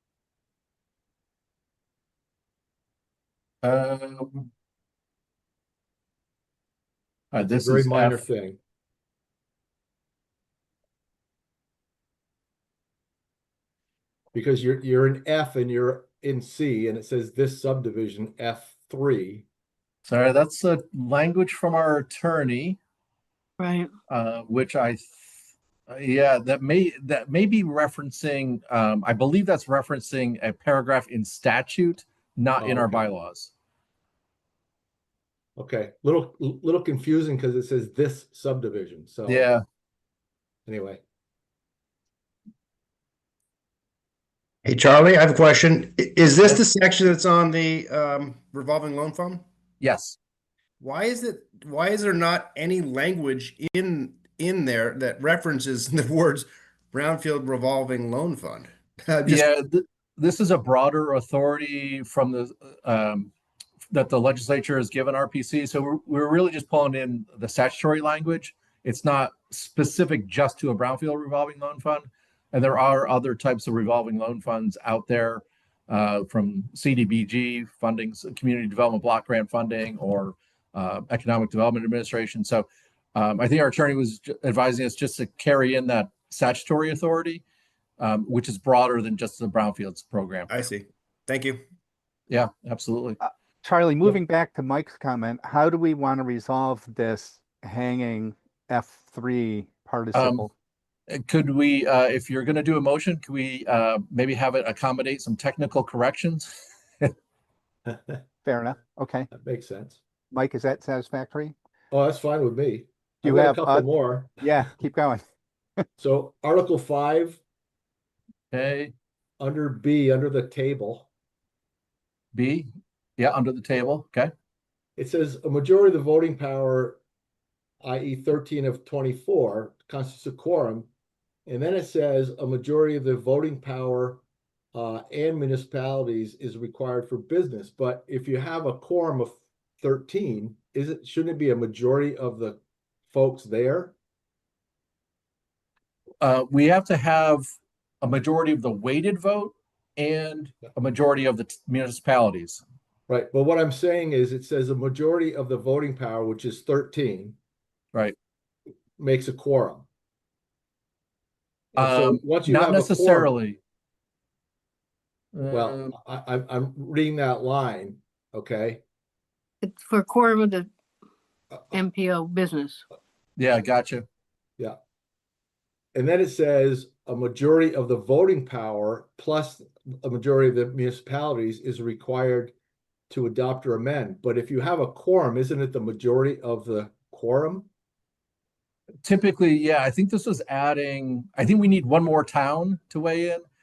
Um. Uh, this Very is minor F, thing. Because you're, you're in F and you're in C and it says this subdivision F three. sorry, that's the language from our attorney, Right, uh, which I. th- uh, Yeah, that may, that may be referencing, um, I believe that's referencing a paragraph in statute, not in Oh, our okay. bylaws. Okay, little, little confusing because it says this subdivision, so. Yeah, Anyway, Hey, Charlie, I have a question. I- Is this the section that's on the um, revolving loan fund? yes, Why is it, why is there not any language in, in there that references the words Brownfield Revolving Loan Fund? I uh, just- yeah, th- this is a broader authority from the, um. That the legislature has given RPC, so we're, we're really just pulling in the statutory language. It's not specific just to a brownfield revolving loan fund. And there are other types of revolving loan funds out there, uh, from CDBG fundings, community development block grant funding, or uh, Economic Development Administration. So um, I think our attorney was ju- advising us just to carry in that statutory authority, um, which is broader than just the brownfields program. I see. Thank you. Yeah, absolutely. Charlie, moving back to Mike's comment, how do we want to resolve this hanging F three participle? Uh, Could we, uh, if you're going to do a motion, could we uh, maybe have it accommodate some technical corrections? that Fair enough. Okay. makes sense. Mike, is that satisfactory? Oh, that's fine with me. I You got a have, Couple uh, more. Yeah, keep going. So Article five, Okay, under B, under the table. B, yeah, under the table, okay? It says a majority of the voting power, i.e. thirteen of twenty-four, constitutes a quorum. And then it says a majority of the voting power uh, and municipalities is required for business. But if you have a quorum of thirteen, is it, shouldn't it be a majority of the folks there? Uh, We have to have a majority of the weighted vote and a majority of the t- municipalities. Right, but what I'm saying is it says a majority of the voting power, which is thirteen. Right. Makes a quorum. And so Um, once you have Not a quorum- necessarily. Um, Well, I, I, I'm reading that line, okay? it's for core of the Uh, MPO business. Yeah, gotcha. And then it says a majority of the voting power plus a majority of the municipalities is required to adopt or amend. But if you have a quorum, isn't it the majority of the quorum? Typically, yeah, I think this was adding, I think we need one more town to weigh in.